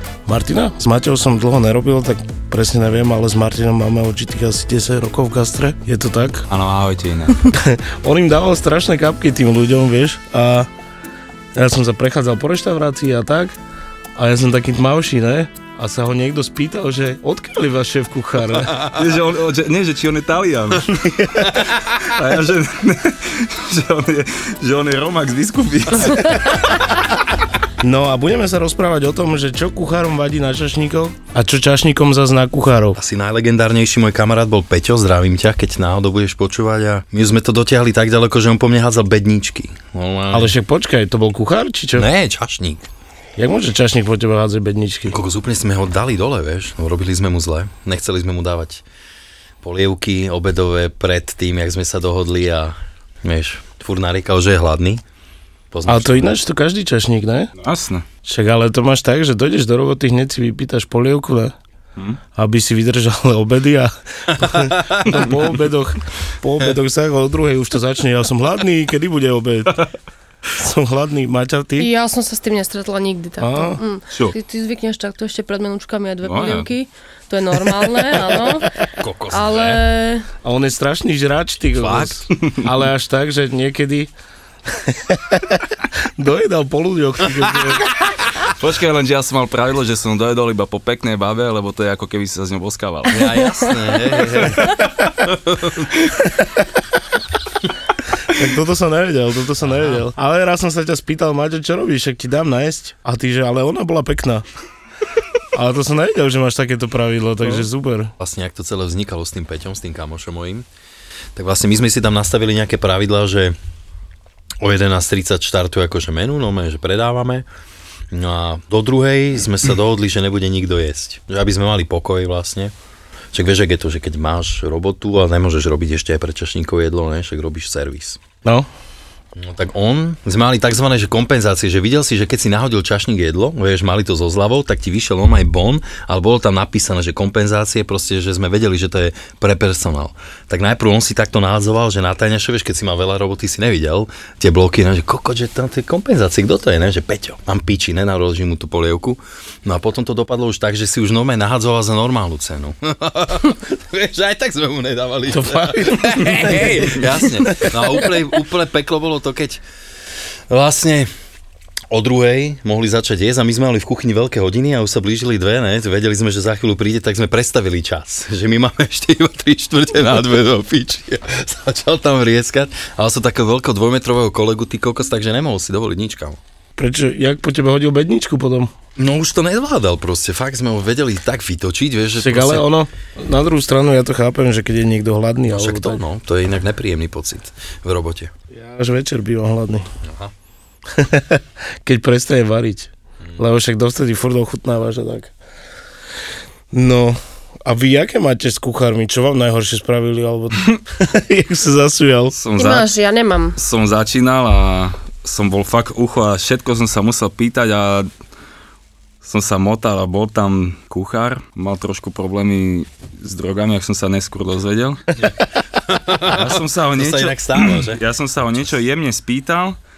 Martina. S Mateou som dlho nerobil, tak presne neviem, ale s Martinom máme určitých asi 10 rokov v gastre. Je to tak? Áno, ahojte iné. On im dával strašné kapky tým ľuďom, vieš, a ja som sa prechádzal po reštaurácii a tak, a ja som taký tmavší, ne? A sa ho niekto spýtal, že odkiaľ je váš šéf kuchár, ne? Nie, že, on, že, nie, že či on je Talian. A ja, že, že, on je, že on je Romak z Vyskupic. No a budeme sa rozprávať o tom, že čo kuchárom vadí na čašníkov a čo čašníkom zas na kuchárov. Asi najlegendárnejší môj kamarát bol Peťo, zdravím ťa, keď náhodou budeš počúvať a my sme to dotiahli tak ďaleko, že on po mne hádzal bedničky. Ale však počkaj, to bol kuchár, či čo? Ne, čašník. Jak môže čašník po tebe hádzať bedničky? Kokos, úplne sme ho dali dole, vieš. No, robili sme mu zle. Nechceli sme mu dávať polievky obedové pred tým, jak sme sa dohodli a vieš, furt naríkal, že je hladný. Ale Poznáš to ináč to každý čašník, ne? Jasne. Však ale to máš tak, že dojdeš do roboty, hneď si vypýtaš polievku, ne? aby si vydržal obedy a potom po obedoch, po obedoch sa o druhej už to začne. Ja som hladný, kedy bude obed? Som hladný, Maťa, ty? Ja som sa s tým nestretla nikdy takto. Á, Mm. čo? Ty, ty zvykneš takto ešte pred menučkami aj dve No, ja. polievky. To je normálne, áno. Kokos, Ale ne? A on je strašný žráč, ty kokos. Ale až tak, že niekedy dojedal po ľuďoch. ty kokos. Počkaj len, že ja som mal pravidlo, že som dojedol iba po peknej bave, lebo to je ako keby si sa s ňou boskával. Ja, jasné, hej, hej, hej. Tak toto som nevedel, toto som nevedel. Ale raz som sa ťa spýtal, Maťo, čo robíš, však ti dám najesť. A ty, že ale ona bola pekná. Ale to som nevedel, že máš takéto pravidlo, No. takže super. vlastne, ak to celé vznikalo s tým Peťom, s tým kamošom mojim, tak vlastne my sme si tam nastavili nejaké pravidlá, že o 11.30 štartuje akože menu, no že predávame. No a do druhej sme sa dohodli, že nebude nikto jesť. Že aby sme mali pokoj vlastne. Však vieš, ak je to, že keď máš robotu a nemôžeš robiť ešte aj pre čašníkov jedlo, ne? však robíš servis. No, No tak on, sme mali tzv. Že kompenzácie, že videl si, že keď si nahodil čašník jedlo, vieš, mali to so zľavou, tak ti vyšiel on aj bon, ale bolo tam napísané, že kompenzácie, proste, že sme vedeli, že to je pre personál. Tak najprv on si takto nahadzoval, že na tajňaše, vieš, keď si mal veľa roboty, si nevidel tie bloky, ne, že koko, že tam tie kompenzácie, kto to je, ne, že Peťo, mám piči, nenaložím mu tú polievku. No a potom to dopadlo už tak, že si už normálne nahadzoval za normálnu cenu. vieš, aj tak sme mu nedávali. to fakt. Hej, jasne. No a úplne, úplne peklo bolo to, keď vlastne o druhej mohli začať jesť a my sme mali v kuchyni veľké hodiny a už sa blížili dve, ne? Vedeli sme, že za chvíľu príde, tak sme prestavili čas. Že my máme ešte iba 3 štvrte na dve do piči. Začal tam rieskať, ale som takého veľkého dvojmetrového kolegu, ty kokos, takže nemohol si dovoliť nič kam. Prečo, jak po tebe hodil bedničku potom? No už to nezvládal proste, fakt sme ho vedeli tak vytočiť, vieš, že Však ale ono, na druhú stranu ja to chápem, že keď je niekto hladný, alebo Však to, tak, no, to je inak nepríjemný pocit v robote. ja až večer bývam hladný. keď prestane variť. Lebo však dovtedy furt ochutnávaš a tak. No, a vy aké máte s kuchármi? Čo vám najhoršie spravili? Alebo jak sa zasujal? Som ty za... máš, ja nemám. som začínal a som bol fakt ucho a všetko som sa musel pýtať a som sa motal a bol tam kuchár, mal trošku problémy s drogami, ak som sa neskôr dozvedel. Ja som sa ho To niečo, sa inak stáva, že? ja som sa ho niečo jemne spýtal